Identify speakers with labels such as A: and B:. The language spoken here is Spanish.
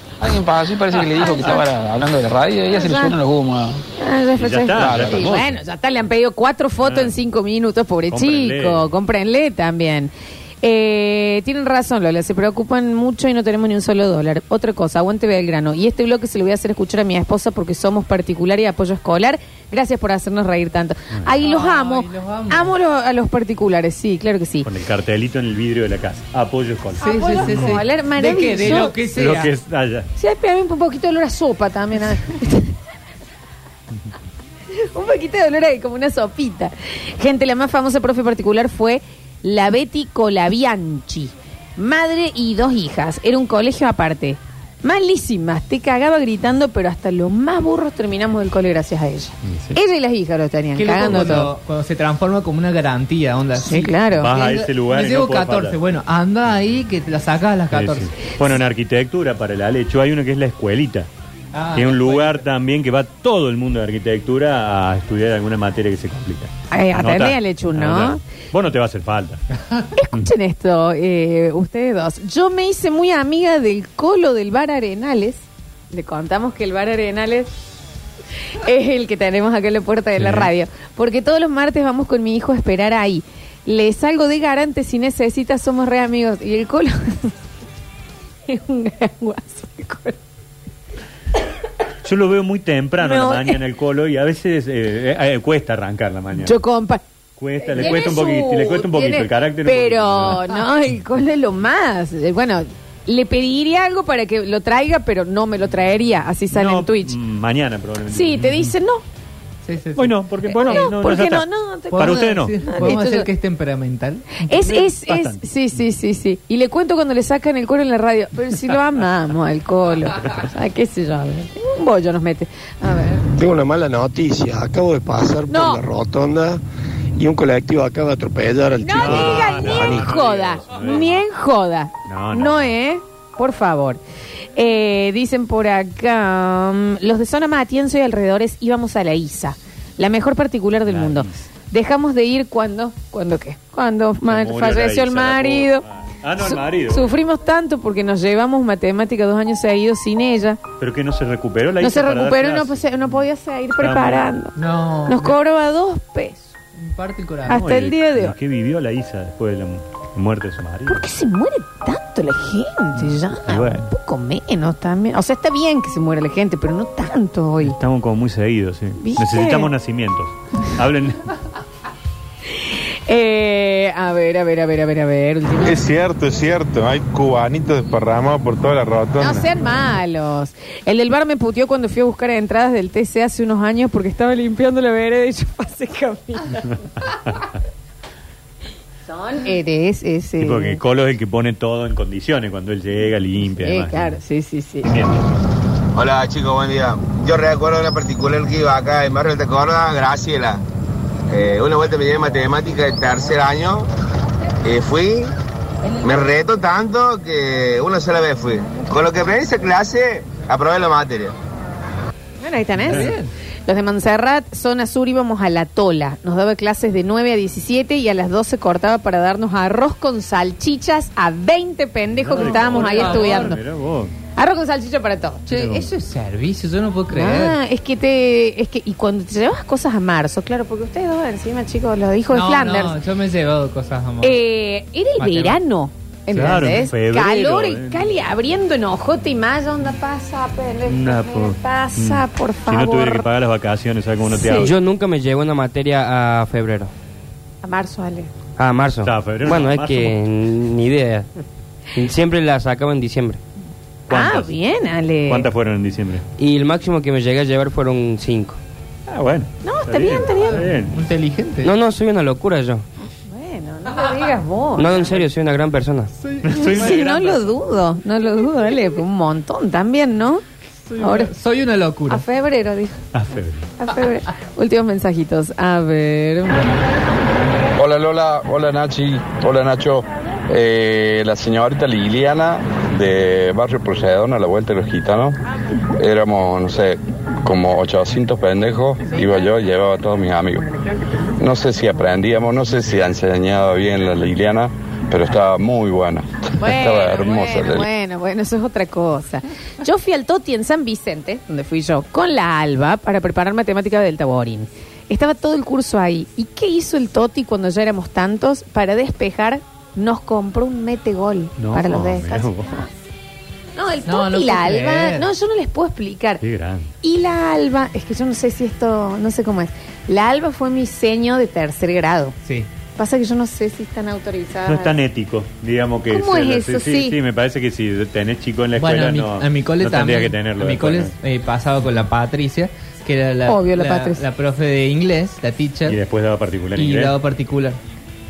A: Alguien pasó y parece que le dijo que estaba hablando de la radio, y ya se le subieron los humos.
B: Ah, ya fue-
A: Y ya está,
B: Claro,
A: ya está
B: y
A: famoso.
B: bueno, ya está, le han pedido cuatro fotos en cinco minutos, pobre
A: Cómprenle.
B: chico, cómprenle también. Eh, tienen razón, Lola, se preocupan mucho y no tenemos ni un solo dólar. Otra cosa, aguante Belgrano. Y este bloque se lo voy a hacer escuchar a mi esposa porque somos particular y apoyo escolar. Gracias por hacernos reír tanto. Ahí los amo. amo. lo- a los particulares, sí, claro que sí.
C: Con el cartelito en el vidrio de la casa. Apoyo con.
B: sí, Apoyo sí, sí. escolar, maravilloso.
D: De lo que sea.
C: Lo que es allá.
B: Sí, hay pe- un poquito de olor a sopa también. a- un poquito de olor a como una sopita. Gente, la más famosa profe particular fue la Betty Colabianchi. Madre y dos hijas. Era un colegio aparte. Malísimas. Te cagaba gritando, pero hasta los más burros terminamos del cole gracias a ella. Ella y las hijas lo tenían,
D: Qué loco
B: cagando
D: cuando,
B: todo.
D: cuando se transforma como una garantía, onda.
B: Sí, claro.
C: Vas a ese lugar
D: Me
C: y
D: llevo
C: no podés
D: 14.
C: fallar.
D: Bueno, anda ahí que te la sacas a las 14.
C: Sí, sí. Bueno, en arquitectura, para el Alecho, hay uno que es la escuelita.
D: Ah,
C: que es un lugar también que va todo el mundo de arquitectura a estudiar alguna materia que se complica.
B: Ay, atendé
C: Anotá,
B: al Alechu, ¿no?
C: anotá. Vos no te va a hacer falta.
B: Escuchen esto, eh, ustedes dos. Yo me hice muy amiga del colo del bar Arenales. Le contamos que el bar Arenales es el que tenemos acá en la puerta de la
E: Sí.
B: radio. Porque todos los martes vamos con mi hijo a esperar ahí. Le salgo de garante si necesitas, somos re amigos. Y el colo es un gran guaso. el colo.
C: Yo lo veo muy temprano
B: No,
C: a la mañana el colo y a veces eh, eh, eh, cuesta arrancar la mañana.
B: Yo compa.
C: Cuesta, le
B: Tiene
C: cuesta un
B: su-
C: poquito, le cuesta un poquito
B: tiene-
C: el carácter. un
B: Pero
C: poquito.
B: no, el colo es lo más. Eh, Bueno, le pediría algo para que lo traiga, pero no me lo traería. Así sale en Twitch.
C: Mm, Mañana probablemente.
B: Sí, te dicen no.
C: Bueno, porque bueno,
B: No,
C: no,
B: porque
C: ya
B: no,
C: está.
B: no, te-
C: Para ustedes no.
B: Ah,
D: ¿Podemos
B: listo,
D: decir
B: yo-
D: que es temperamental?
B: Es, es, es,
D: Bastante.
B: sí, sí, sí, sí. Y le cuento cuando le sacan el colo en la radio. Pero si lo amamos, al colo. Ah, qué sé yo. a ver. Un bollo nos mete. A ver.
F: Tengo una mala noticia. Acabo de pasar
B: No.
F: por la rotonda y un colectivo acaba de atropellar al
B: No
F: tipo.
B: digan, ni en joda, ni en joda.
F: No,
B: No, no.
F: no.
B: ¿eh? Por favor. Eh, dicen por acá, mm, los de zona Matienzo y alrededores íbamos a la ISA, la mejor particular del mundo. Dejamos de ir cuando, cuando qué? Cuando ma-
C: murió la
B: falleció el
C: Isa, la
B: marido.
C: Ah, no, el
B: Su-
C: marido.
B: Sufrimos tanto porque nos llevamos matemática dos años seguidos sin ella.
C: Pero que no se recuperó la
B: No
C: Isa
B: se
C: para dar
B: recuperó y no,
C: clase.
B: pose- no podía seguir preparando.
D: No. Ah,
B: Nos cobraba dos pesos.
D: Parte el corazón.
B: Hasta el día de hoy.
C: ¿Qué vivió la Isa después de la mu- muerte de su marido?
B: ¿Por qué se muere tanto la gente ya?
C: Y bueno,
B: Un poco menos también. O sea, está bien que se muera la gente, pero no tanto hoy.
C: estamos como muy seguidos, sí.
B: ¿Viste?
C: Necesitamos nacimientos. Hablen.
B: Eh, a ver, a ver, a ver, a ver, a ver. último.
G: Es cierto, es cierto. Hay cubanitos desparramados por toda la rotonda.
B: No sean malos. El del bar me puteó cuando fui a buscar entradas del TC hace unos años porque estaba limpiando la vereda y yo pasé caminando. Son eres ese.
C: Sí, porque Colo es el que pone todo en condiciones cuando él llega, limpia.
B: Eh,
C: además.
B: claro, sí, sí, sí.
H: Hola chicos, buen día. Yo recuerdo una particular que iba acá en Barrio de Córdoba, Graciela. Eh, una vuelta me llevé matemática de tercer año. eh, fui Me reto tanto que una sola vez fui. Con lo que aprendí en esa clase, aprobé la materia.
B: Bueno, ahí tenés.
H: Bien.
B: Los de Montserrat, zona sur, íbamos a la tola. Nos daba clases de 9 a 17 y a las 12 cortaba para darnos arroz con salchichas a 20 pendejos que estábamos ahí estudiando.
C: Mirá vos.
B: Arroz con salchicha para todo.
D: Che, eso es servicio, yo no puedo creer.
B: Ah, es que te. Es que, y cuando te llevas cosas a marzo, claro, porque ustedes dos encima, chicos, lo dijo de
D: no,
B: Flanders.
D: No, yo me he llevado cosas, amor.
B: Eh, era
C: Ah,
B: el
D: Matemática.
B: verano.
D: Claro, en
B: ¿entendés?
D: febrero,
B: Calor y
D: eh.
B: Cali abriendo en ojote y malla. Onda pasa, pendejo,
I: Nah,
B: me
I: por-
B: pasa, por favor.
C: mm. Si no tuviera que pagar las vacaciones, ¿sabes cómo no te hago?
I: Yo nunca me llevo una materia a febrero.
B: A marzo, Ale.
I: A marzo.
C: Está, febrero,
I: bueno,
C: no,
I: es
C: marzo,
I: que ni idea. Siempre la sacaba en diciembre.
B: Ah, bien, Ale.
C: ¿Cuántas fueron en diciembre?
I: Y el máximo que me llegué a llevar fueron cinco.
C: Ah, bueno.
B: No, está bien, está bien.
C: Inteligente.
I: No, no, soy una locura yo.
B: Bueno, no lo digas vos.
I: No, en serio, soy una gran persona.
B: Sí, no lo dudo, no lo dudo, Ale. Un montón también, ¿no? Ahora, Ah,
D: Soy una locura.
B: a febrero, dijo.
C: A Ah, febrero.
B: A febrero. Últimos mensajitos. A ver.
E: Hola Lola, hola Nachi, hola Nacho. Eh, la señorita Liliana de Barrio Procedón a la vuelta de los gitanos. Éramos, no sé, como 800 pendejos. Iba yo y llevaba a todos mis amigos. No sé si aprendíamos, no sé si enseñaba bien la Liliana, pero estaba muy buena. estaba hermosa.
B: Bueno,
E: la-
B: bueno, bueno, eso es otra cosa. Yo fui al Toti en San Vicente, donde fui yo, con la Alba para preparar matemática del Taborín. Estaba todo el curso ahí. ¿Y qué hizo el Toti cuando ya éramos tantos? Para despejar, nos compró un metegol
C: No,
B: para los
C: mirá
B: de
C: vos.
B: No, el
C: No,
B: Toti
C: no
B: y la
C: puedo
B: Alba.
C: creer.
B: No, yo no les puedo explicar.
C: Qué grande.
B: Y la Alba, es que yo no sé si esto, no sé cómo es. La Alba fue mi seño de tercer grado.
C: Sí.
B: Pasa que yo no sé si están autorizadas.
C: No es tan ético, digamos que.
B: ¿Cómo
C: se-
B: es eso?
C: Sí,
B: Sí.
C: sí, me parece que si tenés chico en la
D: Bueno,
C: escuela
D: a mi,
C: no,
D: a mi cole
C: no
D: también.
C: tendría que tenerlo.
D: a mi
C: después,
D: cole eh, pasaba con la Patricia, que era la,
B: Obvio, la Patricia.
D: la profe de inglés, la teacher.
C: ¿no? Y después daba particular
D: y
C: inglés.
D: daba particular.